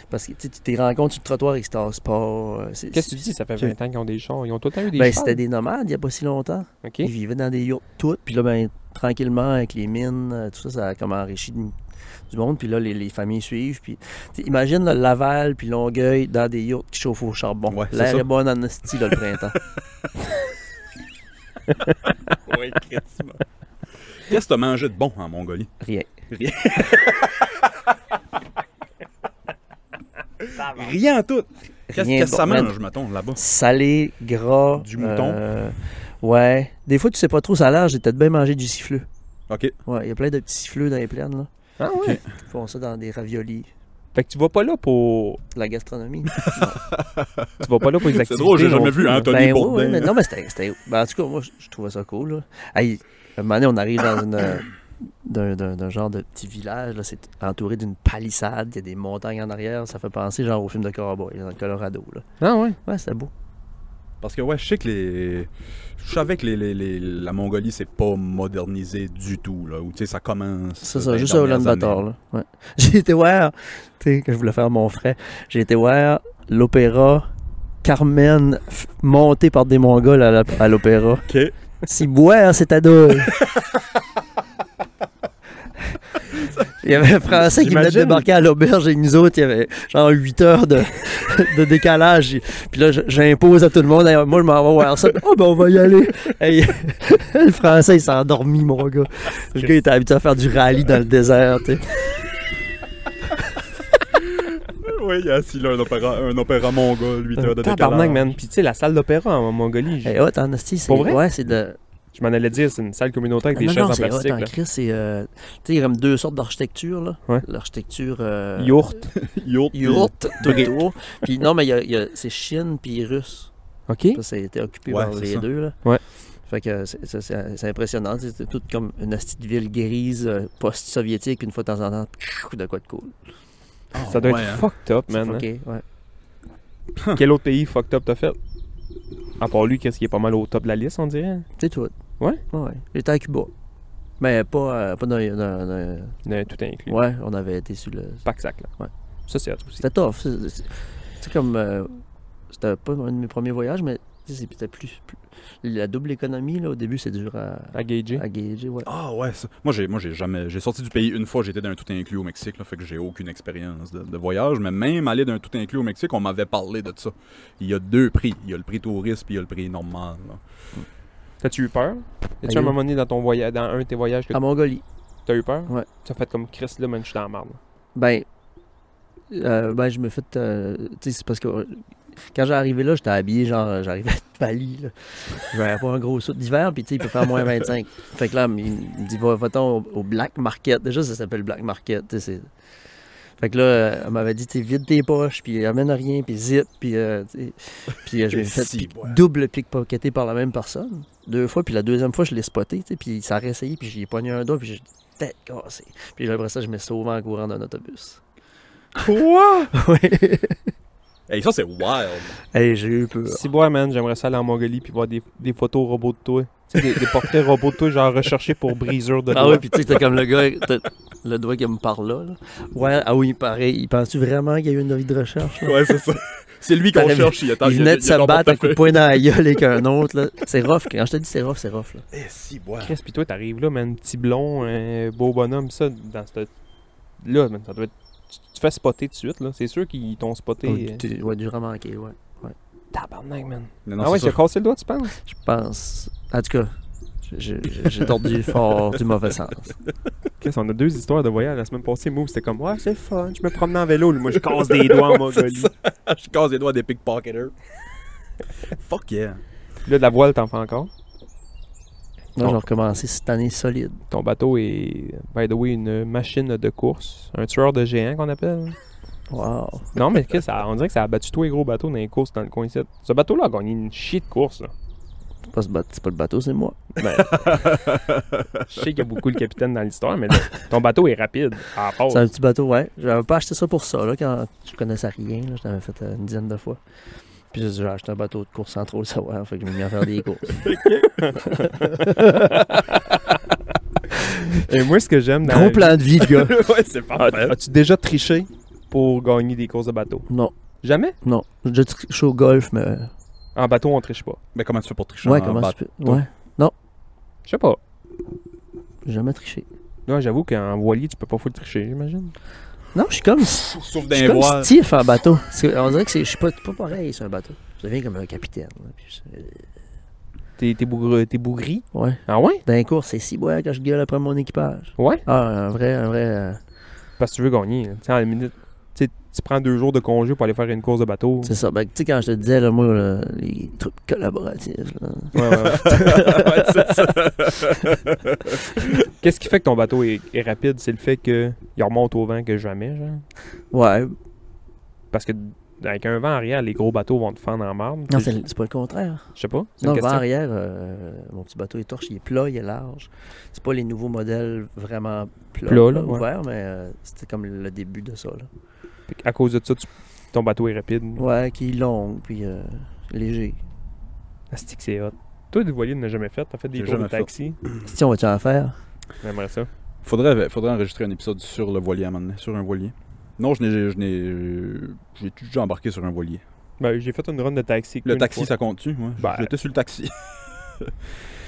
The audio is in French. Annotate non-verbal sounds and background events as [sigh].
parce que tu sais, tu t'es rencontres sur le trottoir, ils se tassent pas. euh, c'est- Qu'est-ce que tu dis? Ça fait Ok. 20 ans qu'ils ont des chars. Ils ont tout le temps eu des Ben, chars. c'était des nomades il n'y a pas si longtemps. OK. Ils vivaient dans des yurts toutes. Puis là, ben, tranquillement, avec les mines, euh, tout ça, ça a comme enrichi du du monde. Puis là, les, les familles suivent. Puis t'sais, imagine là, Laval puis Longueuil dans des yurts qui chauffent au charbon. Ouais, c'est L'air ça. est bon en esti, là, le printemps. Ouais, Qu'est-ce que t'as mangé de bon en Mongolie? Rien. Rien en tout. Qu'est-ce Rien que de bon. ça Man, mange, mettons, là-bas? Salé, gras. Du mouton. euh, ouais. Des fois, tu sais pas trop, ça a l'air, j'ai peut-être bien mangé du siffleux. Ok. Ouais, il y a plein de petits siffleux dans les plaines, là. Ah ouais? Ils font ça dans des raviolis. Fait que tu vas pas là pour... De la gastronomie. Tu [laughs] vas pas là pour les activités. C'est drôle, j'ai non jamais plus, vu hein, là. Anthony Ben oui, oui, Bourdain. mais non, mais c'était. c'était- ben, en tout cas, moi, je, je trouvais ça cool. Là. Hey, un moment donné, on arrive dans une. [coughs] euh, d'un- D'un d'un genre de petit village, là, c'est entouré d'une palissade, il y a des montagnes en arrière, ça fait penser genre au film de Cowboy, là, dans le Colorado. Là. Ah ouais? Ouais, c'était beau. Parce que ouais, je sais que les. Je savais que les, les- les- la Mongolie, c'est pas modernisé du tout, là. Ou tu sais, ça commence. C'est euh, dans ça, les juste à dernières Ulaanbaatar. années. là. Ouais. [laughs] J'ai été voir, tu sais, que je voulais faire mon frère, j'ai été voir l'opéra Carmen f- montée par des Mongols à la- à l'opéra. Si boire, c'est à deux. Il y avait un Français qui venait de J'imagine. débarquer à l'auberge et nous autres, il y avait genre 8 heures de, [laughs] de décalage. Puis là, je- j'impose à tout le monde. Hey, Moi, je m'en vais voir ça. Oh, ben, on va y aller. Hey, [laughs] le Français, il s'est endormi, mon gars. Le gars, il était habitué à faire du rallye dans le désert. tu sais. OK. oui, il y a assis là un opéra, un opéra mongol, 8 heures de décalage. Tabarnak, man. Puis tu sais, la salle d'opéra en Mongolie, je- Hey, hot, en esti, c'est Pour vrai? ouais, c'est de. je m'en allais dire, c'est une salle communautaire avec des non, chaises non, en c'est hot plastique. en là. Christ, C'est. euh, Tu sais, il y a comme deux sortes d'architecture, là. Ouais. L'architecture. euh, Yourt. Yacht, puis- Yourte, tout autour. Puis non, mais il y a, il y a- c'est Chine puis Russe. OK. Ça, ça a été occupé Ouais, par c'est les ça. deux. Là. Ouais. Fait que c'est, ça, c'est- c'est impressionnant. C'est c'est tout comme une petite ville grise euh, post-soviétique, une fois de temps en temps, pfiou, de quoi de cool. Ah, Ça doit ouais, être hein. fucked up, man. ok, ouais. hein. Quel autre pays fucked up t'as fait? À part lui, qu'est-ce qui est pas mal au top de la liste, on dirait? C'est tout. Ouais? Ouais. J'étais à Cuba. Mais pas, euh, pas dans, dans- dans- Euh, tout inclus. Ouais, on avait été sur le. Pack sac, là. Ouais. Ça, c'est autre aussi. C'était tough. C'est, c'est- c'est comme. euh, c'était pas un de mes premiers voyages, mais tu sais, c'était plus, plus- La double économie, là, au début, c'est dur à, À gager. à gager. Ouais. Ah ouais, ça- moi j'ai moi j'ai jamais j'ai sorti du pays une fois, j'étais d'un tout inclus au Mexique, là, fait que j'ai aucune expérience de, de voyage, mais même aller d'un tout inclus au Mexique, on m'avait parlé de ça. Il y a deux prix, il y a le prix touriste puis il y a le prix normal. là. T'as-tu eu peur? Aïe. As-tu un moment donné dans ton voyage, dans un de tes voyages que À Mongolie. t'as eu peur? Ah. Ouais. T'as fait comme Chris là, man, je suis dans la merde. Ben, euh, ben je me fais. euh, tu sais, c'est parce que euh, quand j'ai arrivé là, j'étais habillé, genre, euh, j'arrivais de Bali, là. J'avais pas un gros saut d'hiver, puis tu sais, il peut faire moins 25. Fait que là, il me dit, va, va-t'en au, au Black Market. Déjà, ça s'appelle Black Market, tu sais, c'est. Fait que là, euh, elle m'avait dit, tu sais, vide tes poches, puis amène rien, puis zip, puis. euh, tu sais. puis euh, je Et m'ai fait si, pic- ouais. double pickpocketé par la même personne, deux fois, puis la deuxième fois, je l'ai spoté, tu sais, puis ça a réessayé, puis j'ai pogné un doigt, puis j'ai tête cassée. Puis là, après ça, je me sauve en courant d'un autobus. [laughs] Quoi? Oui. Hey, ça [laughs] c'est wild. hey, j'ai eu peur. Si bois, man, j'aimerais ça aller en Mongolie puis voir des, des photos robots de toi. Tu sais, des, des portraits robots de toi, genre recherchés pour brisure de Ah doigts. ouais, puis tu sais, t'as comme le gars, t'as le doigt qui me parle là. là. Ouais, ah oui, pareil. Il pense-tu vraiment qu'il y a eu une vie de recherche? là? Ouais, c'est ça. C'est lui qu'on Pareil, cherche, il attend. Il venait de se battre un coup de poing dans la gueule avec un autre. là. C'est rough. Quand je te dis c'est rough, c'est rough. Là. Et Eh, si bois. Chris, puis toi, t'arrives là, man, petit blond, un beau bonhomme, ça, dans cette. Là, man, ça doit être. Tu, tu fais spotter tout de suite, là. C'est sûr qu'ils t'ont spoté. Oh, euh, tu- ouais, durement manqué, ouais. Tabarnak, man. Non, non, ah ouais, c'est t'as ça. cassé le doigt, tu penses? Je pense. En tout cas, j'ai- j'ai j'ai tordu [laughs] fort du mauvais sens. [laughs] Chris, on a deux histoires de voyage la semaine passée. Moi, c'était comme, ouais, c'est le fun, je me promenais en vélo, moi, je casse des doigts en [laughs] Mongolie. [laughs] je casse les doigts [laughs] des pickpocketers. Fuck yeah. Puis Là, de la voile, t'en fais encore. Moi, Non. j'ai recommencé cette année solide. Ton bateau est, by the way, une machine de course. Un tueur de géants qu'on appelle. Wow. Non, mais Chris, ça- on dirait que ça a battu tous les gros bateaux dans les courses dans le coin ici. Ce bateau-là a gagné une chier de course. là. C'est pas, ce ba- c'est pas le bateau, c'est moi. [laughs] Je sais qu'il y a beaucoup de capitaine dans l'histoire, mais là, ton bateau est rapide. À part. C'est un petit bateau, ouais. J'avais pas acheté ça pour ça, là, quand je connaissais rien. Là, je l'avais fait euh, une dizaine de fois. Puis j'ai dit, j'ai acheté un bateau de course sans trop le savoir. Fait que je me mis à faire des courses. Et moi, ce que j'aime dans. Gros [laughs] plan de vie, le gars. ouais, c'est parfait. As- Ah, As-tu déjà triché pour gagner des courses de bateau Non, Jamais non. J'ai déjà triché au golf, mais. En bateau, on triche pas. Mais comment tu fais pour tricher Ouais, en comment bateau? tu peux. Ouais. Je sais pas. J'ai jamais triché. Non, j'avoue qu'en voilier, tu peux pas full tricher, j'imagine. Non, je suis comme. Sauf Je d'un suis comme voile. stiff en bateau. [laughs] C'est- On dirait que c'est- je suis pas, pas pareil sur un bateau. Je deviens comme un capitaine. là, puis je- T'es t'es bougre- t'es bougri. Ouais. Ah ouais D'un cours, c'est si bois quand je gueule après mon équipage. Ouais. Ah, un vrai, un vrai. euh, Parce que tu veux gagner. là. Tu sais, en minute. Tu sais, tu prends deux jours de congé pour aller faire une course de bateau. c'est ça. Ben, tu sais, quand je te disais, là, moi, là, les trucs collaboratifs, là, Ouais, [laughs] ouais, ouais. [laughs] Qu'est-ce qui fait que ton bateau est, est rapide C'est le fait qu'il remonte au vent que jamais, genre. Ouais. Parce que avec un vent arrière, les gros bateaux vont te fendre en marde. Non, Je c'est c'est pas le contraire. sais pas. C'est Non, une le vent question. arrière, euh, mon petit bateau est torche, il est plat, il est large. C'est pas les nouveaux modèles vraiment plats, Plats, là, là, ouais. ouverts, mais euh, c'était comme le début de ça. Là. Fait que À cause de ça, tu- ton bateau est rapide. Ouais, qui est long, puis euh, léger. Asti que c'est hot. Toi, des voiliers, tu n'as jamais fait. T'as fait des J'ai cours de jamais fait. taxi. Si on va-tu en faire? J'aimerais ça. Faudrait, euh, faudrait enregistrer un épisode sur le voilier à un moment donné, sur un voilier. Non, je n'ai, je n'ai, j'ai déjà embarqué sur un voilier. Ben, j'ai fait une run de taxi. Le une taxi, fois. ça compte-tu? Ouais. Ben. J'étais sur le taxi. [laughs]